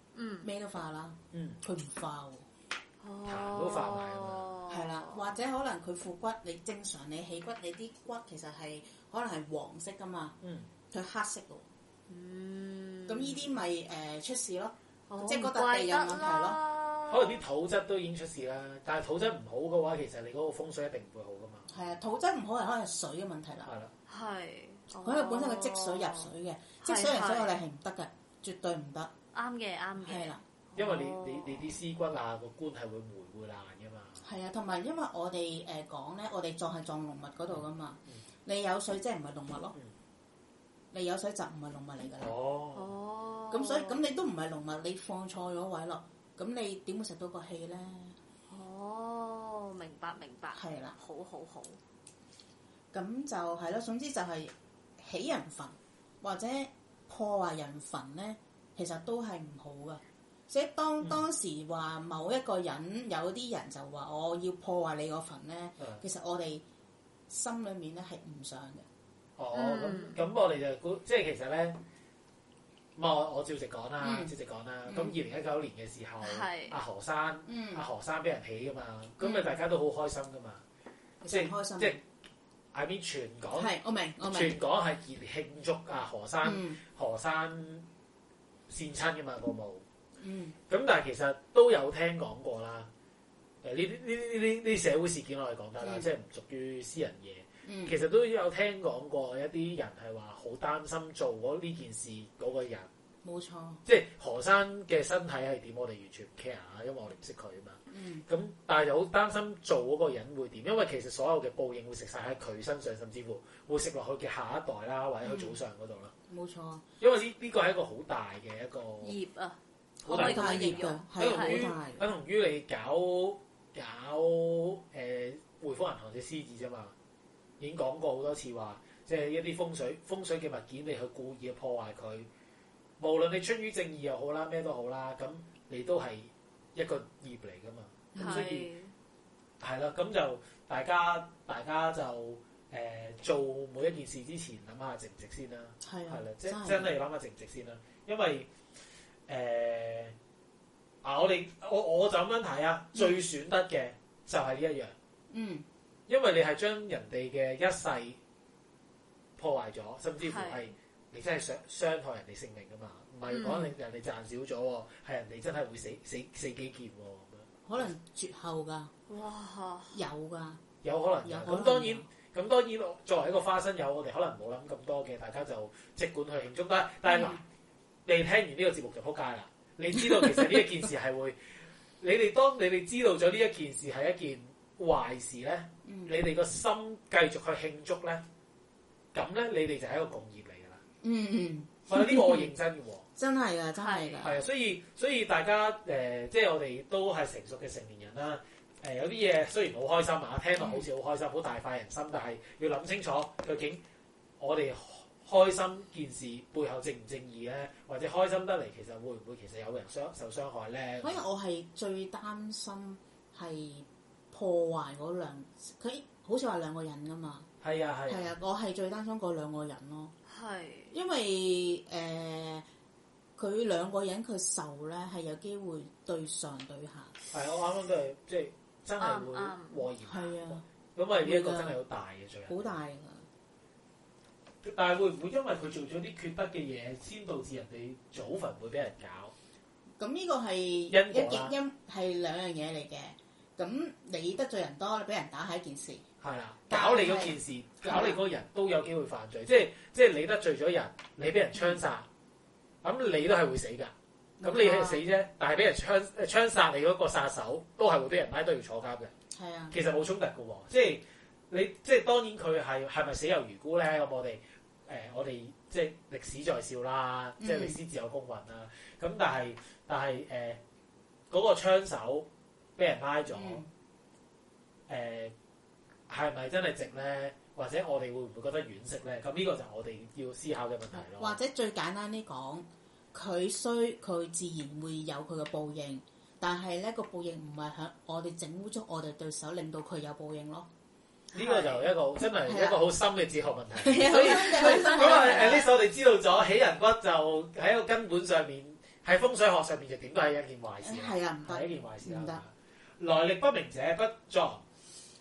嗯，咩都化啦，嗯，佢唔化喎。彈都化埋啊哦係啦，或者可能佢副骨，你正常你起骨，你啲骨其實係可能係黃色噶嘛，嗯，佢黑色喎，嗯，咁呢啲咪誒出事咯，哦即係嗰唔笪怪地有得問題咯。啦可能啲土質都已經出事啦，但係土質唔好嘅話，其實你嗰個風水一定唔會好噶嘛。係啊，土質唔好係可能水嘅問題啦，係啦，係，哦佢哋本身佢積水入水嘅，積水入水我哋係唔得嘅，絕對唔得，啱嘅啱嘅，係啦。因為哦你你你啲屍骨啊個棺係會霉會爛噶嘛。係啊，同埋因為我哋誒講咧，我哋撞係撞龍脈嗰度噶嘛，你有水即係唔係龍脈咯嗯，你有水就唔係龍脈嚟㗎啦。哦，哦，咁所以咁你都唔係龍脈，你放錯咗位咯，咁你點會食到個氣咧？哦，明白明白，係啦好好好，咁就係咯，總之就係起人墳或者破壞人墳咧，其實都係唔好噶。所以當嗯當時話某一個人有啲人就話我要破壞你個墳咧，嗯其實我哋心裏面咧係唔想嘅。哦，嗯咁咁我哋就估，即係其實咧，咁我我照直講啦，嗯照直講啦。嗯咁二零一九年嘅時候係，阿何生，嗯阿何生俾人起噶嘛，咁咪嗯大家都好開心噶嘛。其即實係唔開心即嘅係。I mean 全港，係，我明嗯我明。全港係熱慶祝啊何生、嗯何生善親噶嘛個舞。嗯咁但係其實都有聽講過啦。誒呢啲呢啲呢啲呢啲社會事件我哋講得啦，嗯即係唔屬於私人嘢。嗯，其實都有聽講過一啲人係話好擔心做嗰呢件事嗰個人，冇錯。即係何生嘅身體係點，我哋完全唔 care 啊，因為我哋唔識佢啊嘛。嗯咁但係就好擔心做嗰個人會點，因為其實所有嘅報應會食晒喺佢身上，甚至乎會食落去嘅下一代啦，或者佢祖上嗰度啦。冇錯。因為呢呢個係一個好大嘅一個，葉啊，好可唔大可嘅以咁樣形嘅容？，係啊等於好大嘅。等同於你搞搞誒、呃、匯豐銀行隻獅子啫嘛，已經講過好多次話，即係一啲風水風水嘅物件，你去故意去破壞佢，無論你出於正義又好啦，咩都好啦，咁你都係一個業嚟噶嘛，咁所以。係係啦，咁就大家大家就誒、呃做每一件事之前諗下值唔值先啦，係係啊啦，，即真真係。係諗下值唔值先啦，因為誒、呃啊，我哋我我就咁樣睇啊，最選得嘅就係呢一樣，嗯因為你係將人哋嘅一世破壞咗，甚至乎係係你真係傷傷害人哋性命噶嘛，唔係講嗯你人哋賺少咗喎，係人哋真係會死死死幾件喎咁樣。可能絕後㗎，哇，有㗎。有可能有㗎可能咁當有然，咁當然作為一個花生友，我哋可能冇諗咁多嘅，大家就即管去慶祝啦。但係嗱，你聽完呢個節目就撲街啦。你知道其實呢一件事係會， 你哋當你哋知道咗呢一件事係一件壞事咧，嗯你哋個心繼續去慶祝咧，咁咧你哋就係一個共業嚟㗎啦。嗯嗯，喂，呢個我認真嘅喎。真係㗎，真係㗎。係啊，所以所以大家誒、呃即係我哋都係成熟嘅成年人啦。誒、有啲嘢雖然好開心啊，聽落好似好開心，好大快人心，但係要諗清楚究竟我哋開心件事背後正唔正義咧，或者開心得嚟其實會唔會其實有人傷受傷害咧？所以我係最擔心係破壞嗰兩，佢好似話兩個人噶嘛，係啊係係啊，啊，我係最擔心嗰兩個人咯，係因為誒佢、兩個人佢受咧係有機會對上對下，係啊我啱啱都係即係真係會啱啱禍延係啊，咁咪呢一個真係好大嘅罪行。好大㗎，但係會唔會因為佢做咗啲缺德嘅嘢，先導致人哋祖墳會俾人搞？咁呢個係一因果啦一因係兩樣嘢嚟嘅，咁你得罪人多，你俾人打係一件事，係啦，但搞你嗰係件事，係搞你嗰個人都有機會犯罪，即係即係你得罪咗人，你俾人槍殺，咁你都係會死㗎。咁你係死啫，嗯但係俾人槍誒槍殺你嗰個殺手都係會俾人拉都要坐監嘅。係啊，其實冇衝突嘅喎，即係你即係當然佢係係咪死有餘辜咧？咁我哋誒、我哋即係歷史在笑啦，嗯即係歷史自有公允啦。咁但係但係誒嗰個槍手哦俾人拉咗。嗯呃誒係咪真係值咧？或者我哋會唔會覺得惋惜咧？咁呢個就係我哋要思考嘅問題咯。或者最簡單啲講，佢衰佢自然會有佢嘅報應，但係呢個報應唔係響我哋整污糟我哋對手，令到佢有 報應咯。呢個就一個真係一個好深嘅哲學問題。啊 係啊所以好深嘅咁好深啊嘅，at least 我哋知道咗起人骨就喺個根本上面，喺風水學上面就點都係一件壞事啦，係啊，唔係一得。件壞事啦唔得。來歷不明者不撞，